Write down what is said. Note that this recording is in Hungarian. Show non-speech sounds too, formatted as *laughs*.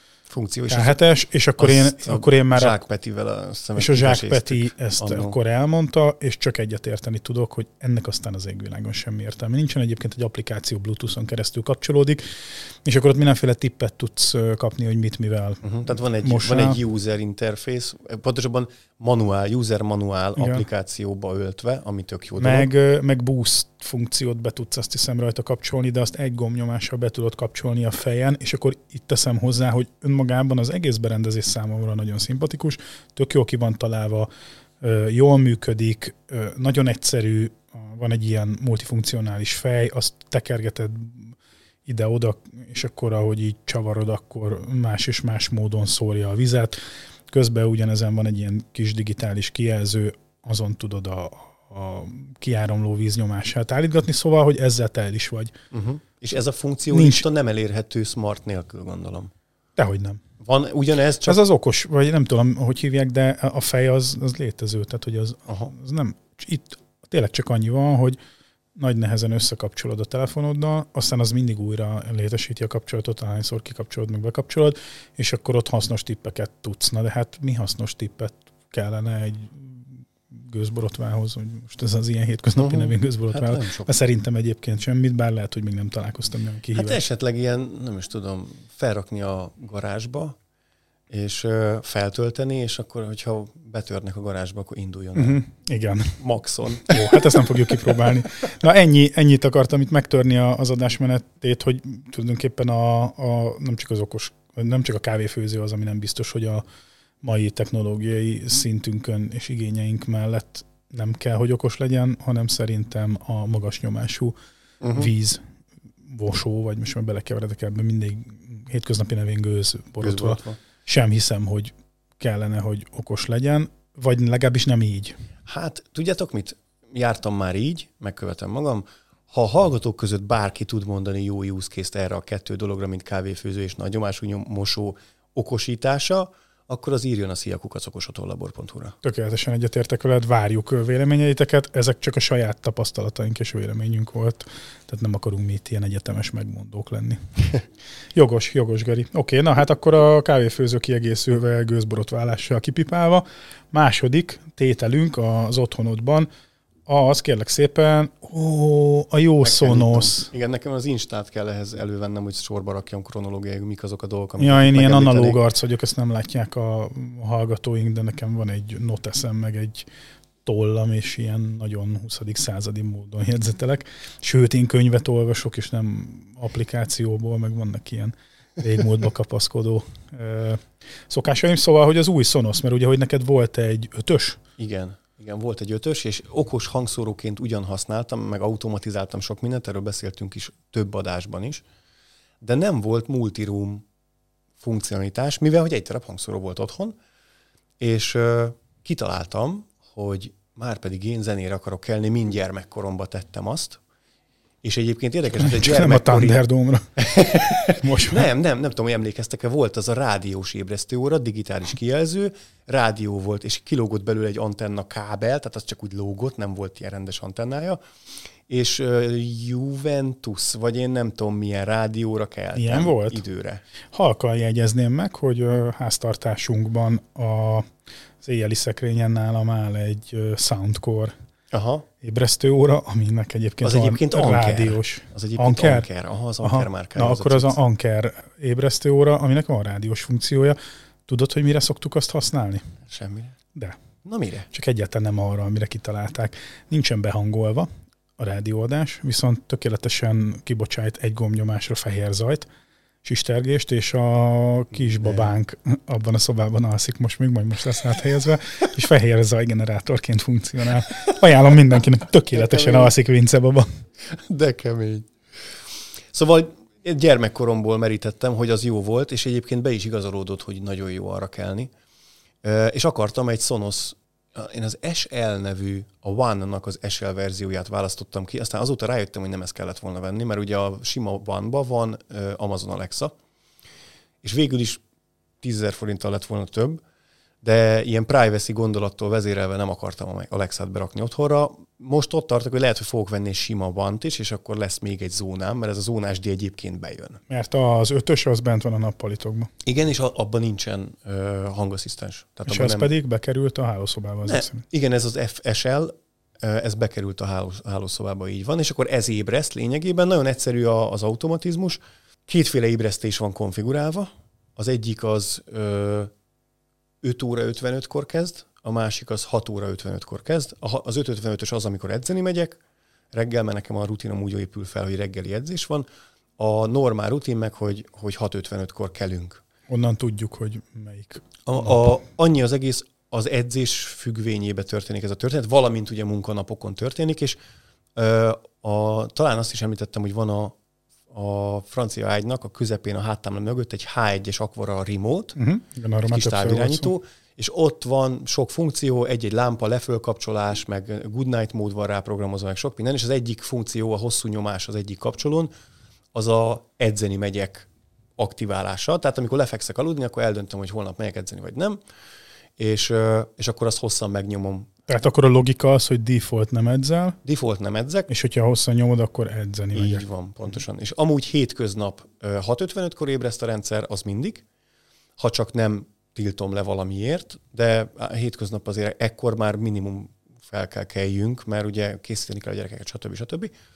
funkció. És, K7-es, és akkor én, akkor én már... Zsák Petivel a És a Zsák Peti ezt annó. akkor elmondta, és csak egyet érteni tudok, hogy ennek aztán az égvilágon semmi értelme. Nincsen egyébként egy applikáció Bluetooth-on keresztül kapcsolódik, és akkor ott mindenféle tippet tudsz kapni, hogy mit mivel. Uh-huh. Tehát van egy, van egy user interface, pontosabban manuál, user manuál Igen. applikációba öltve, ami tök jó meg, dolog. Meg boost funkciót be tudsz azt hiszem rajta kapcsolni, de azt egy gombnyomással be tudod kapcsolni a fejen, és akkor itt teszem hozzá, hogy önmagában az egész berendezés számomra nagyon szimpatikus, tök jó ki van találva, jól működik, nagyon egyszerű, van egy ilyen multifunkcionális fej, azt tekergeted ide-oda, és akkor ahogy így csavarod, akkor más és más módon szórja a vizet. Közben ugyanezen van egy ilyen kis digitális kijelző, azon tudod a, a kiáramló víz nyomását állítgatni, szóval, hogy ezzel te el is vagy. Uh-huh. És ez a funkció Nincs. nem elérhető smart nélkül, gondolom. Dehogy nem. Van ugyanez, csak... Ez az okos, vagy nem tudom, hogy hívják, de a fej az, az létező, tehát hogy az, Aha. az nem, itt tényleg csak annyi van, hogy nagy nehezen összekapcsolod a telefonoddal, aztán az mindig újra létesíti a kapcsolatot, ahányszor kikapcsolod, meg bekapcsolod, és akkor ott hasznos tippeket tudsz. Na de hát mi hasznos tippet kellene egy gőzborotvához, hogy most ez az ilyen hétköznapi uh-huh. nevén gőzborotvához. Hát Mert szerintem egyébként semmit, bár lehet, hogy még nem találkoztam olyan kihívás. Hát esetleg ilyen, nem is tudom, felrakni a garázsba, és feltölteni, és akkor, hogyha betörnek a garázsba, akkor induljon uh-huh. Igen. Maxon. Jó, hát ezt nem fogjuk kipróbálni. Na ennyi, ennyit akartam itt megtörni az adásmenetét, hogy tulajdonképpen a, a, nem csak az okos, nem csak a kávéfőző az, ami nem biztos, hogy a mai technológiai szintünkön és igényeink mellett nem kell, hogy okos legyen, hanem szerintem a magas nyomású uh-huh. víz, vosó, vagy most már belekeveredek ebben mindig hétköznapi nevén gőz borotva. Sem hiszem, hogy kellene, hogy okos legyen, vagy legalábbis nem így. Hát, tudjátok mit? Jártam már így, megkövetem magam. Ha a hallgatók között bárki tud mondani jó use erre a kettő dologra, mint kávéfőző és nagyomású mosó okosítása, akkor az írjon a sziakukacokosotolabor.hu-ra. Tökéletesen egyetértek veled, várjuk véleményeiteket. Ezek csak a saját tapasztalataink és véleményünk volt, tehát nem akarunk mi itt ilyen egyetemes megmondók lenni. *laughs* jogos, jogos, Geri. Oké, okay, na hát akkor a kávéfőző kiegészülve gőzborotválással kipipálva. Második tételünk az otthonodban az, kérlek szépen, ó, a jó Meg Sonos. Igen, nekem az Instát kell ehhez elővennem, hogy sorba rakjam kronológiai, mik azok a dolgok, amik Ja, én ilyen analóg arc vagyok, ezt nem látják a hallgatóink, de nekem van egy noteszem, meg egy tollam, és ilyen nagyon 20. századi módon jegyzetelek. Sőt, én könyvet olvasok, és nem applikációból, meg vannak ilyen régmódba kapaszkodó szokásaim. Szóval, hogy az új Sonos, mert ugye, hogy neked volt egy ötös? Igen. Igen, volt egy ötös, és okos hangszóróként ugyan használtam, meg automatizáltam sok mindent, erről beszéltünk is több adásban is, de nem volt multiroom funkcionalitás, mivel hogy egy darab hangszóró volt otthon, és uh, kitaláltam, hogy már pedig én zenére akarok kelni, mind gyermekkoromba tettem azt, és egyébként érdekes, hogy egy gyermekkori... Nem a Thunderdome-ra. *laughs* Most nem, nem, nem tudom, hogy emlékeztek-e, volt az a rádiós ébresztő óra, digitális kijelző, rádió volt, és kilógott belőle egy antenna kábel, tehát az csak úgy lógott, nem volt ilyen rendes antennája, és uh, Juventus, vagy én nem tudom milyen rádióra kell. Ilyen volt? Időre. Halkan jegyezném meg, hogy uh, háztartásunkban a, az éjjeli szekrényen nálam áll egy uh, Soundcore Aha. ébresztő óra, aminek egyébként az egyébként anker. rádiós. Az egyébként anker. anker. Aha, az anker már Na, az akkor az, az anker ébresztő óra, aminek van rádiós funkciója. Tudod, hogy mire szoktuk azt használni? Semmire. De. Na mire? Csak egyáltalán nem arra, amire kitalálták. Nincsen behangolva a rádióadás, viszont tökéletesen kibocsájt egy gombnyomásra fehér zajt, sistergést, és a kisbabánk abban a szobában alszik most még, majd most lesz áthelyezve, és fehér zajgenerátorként funkcionál. Ajánlom mindenkinek, tökéletesen alszik Vince baba. De kemény. Szóval gyermekkoromból merítettem, hogy az jó volt, és egyébként be is igazolódott, hogy nagyon jó arra kelni. És akartam egy Sonos én az SL nevű, a One-nak az SL verzióját választottam ki, aztán azóta rájöttem, hogy nem ezt kellett volna venni, mert ugye a sima One-ba van Amazon Alexa, és végül is 10 forinttal lett volna több, de ilyen privacy gondolattól vezérelve nem akartam a Alexát berakni otthonra. Most ott tartok, hogy lehet, hogy fogok venni sima bant is, és akkor lesz még egy zónám, mert ez a zónás díj egyébként bejön. Mert az ötös az bent van a nappalitokban. Igen, és abban nincsen uh, hangasszisztens. Tehát és ez nem... pedig bekerült a hálószobába. Ne, igen, ez az FSL, ez bekerült a hálószobába, így van, és akkor ez ébreszt lényegében. Nagyon egyszerű az automatizmus. Kétféle ébresztés van konfigurálva. Az egyik az 5 óra 55-kor kezd, a másik az 6 óra 55-kor kezd. Az 5.55-ös az, amikor edzeni megyek, reggel, mert nekem a rutinom úgy épül fel, hogy reggeli edzés van. A normál rutin meg, hogy, hogy 6.55-kor kelünk. Onnan tudjuk, hogy melyik. A, a, annyi az egész, az edzés függvényébe történik ez a történet, valamint ugye munkanapokon történik, és ö, a, talán azt is említettem, hogy van a, a francia ágynak a közepén a háttámla mögött egy H1-es Aquara Remote, uh-huh. Igen, kis távirányító, és ott van sok funkció, egy-egy lámpa lefölkapcsolás, meg good night mód van rá programozva, meg sok minden, és az egyik funkció, a hosszú nyomás az egyik kapcsolón, az a edzeni megyek aktiválása. Tehát amikor lefekszek aludni, akkor eldöntöm, hogy holnap megyek edzeni, vagy nem, és, és akkor azt hosszan megnyomom tehát akkor a logika az, hogy default nem edzel. Default nem edzek. És hogyha hosszan nyomod, akkor edzeni Így megyek. van, pontosan. És amúgy hétköznap 6.55-kor ébreszt a rendszer, az mindig, ha csak nem tiltom le valamiért, de hétköznap azért ekkor már minimum fel kell kelljünk, mert ugye készíteni kell a gyerekeket, stb. stb.